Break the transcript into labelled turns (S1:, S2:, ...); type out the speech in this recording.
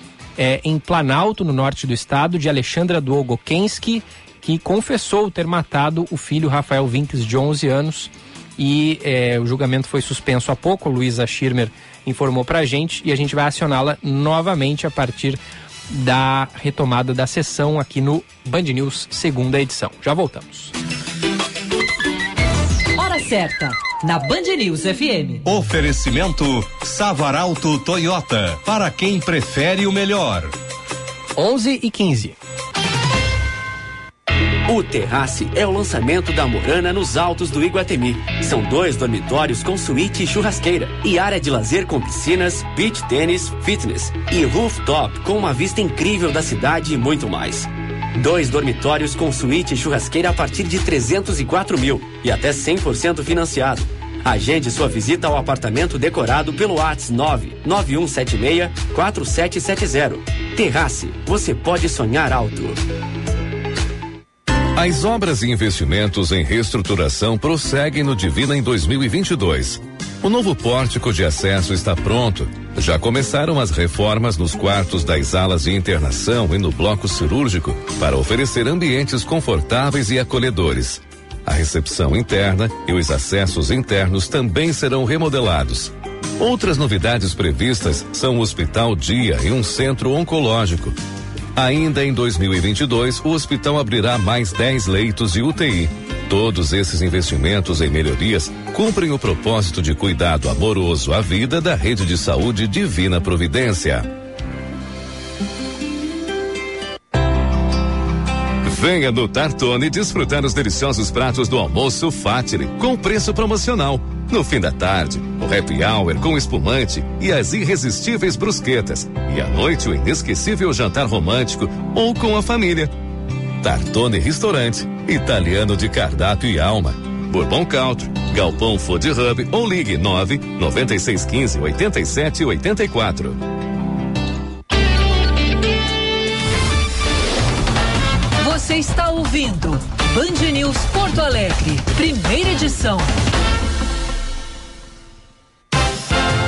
S1: é, em Planalto, no norte do estado, de Alexandra Dwogokensky, que confessou ter matado o filho Rafael Vinques, de 11 anos e é, o julgamento foi suspenso há pouco. Luísa Schirmer informou para a gente e a gente vai acioná-la novamente a partir da retomada da sessão aqui no Band News, segunda edição. Já voltamos.
S2: Hora certa, na Band News FM.
S3: Oferecimento Savaralto Toyota, para quem prefere o melhor.
S1: 11 e 15.
S4: O Terrace é o lançamento da Morana nos altos do Iguatemi. São dois dormitórios com suíte e churrasqueira e área de lazer com piscinas, beach tênis, fitness e rooftop com uma vista incrível da cidade e muito mais. Dois dormitórios com suíte e churrasqueira a partir de 304 mil e até 100% financiado. Agende sua visita ao apartamento decorado pelo ATS 99176 4770. Terrace, você pode sonhar alto.
S5: As obras e investimentos em reestruturação prosseguem no Divina em 2022. O novo pórtico de acesso está pronto. Já começaram as reformas nos quartos das alas de internação e no bloco cirúrgico para oferecer ambientes confortáveis e acolhedores. A recepção interna e os acessos internos também serão remodelados. Outras novidades previstas são o Hospital Dia e um centro oncológico, Ainda em 2022, o hospital abrirá mais 10 leitos de UTI. Todos esses investimentos em melhorias cumprem o propósito de cuidado amoroso à vida da rede de saúde Divina Providência. Venha no Tartone desfrutar os deliciosos pratos do almoço Fatile com preço promocional. No fim da tarde, o happy hour com espumante e as irresistíveis brusquetas. E à noite, o inesquecível jantar romântico ou com a família. Tartone Restaurante, italiano de cardápio e alma. Bourbon Country, Galpão Food Hub ou ligue 9 9615 87 84.
S2: Você está ouvindo Band News Porto Alegre, primeira edição.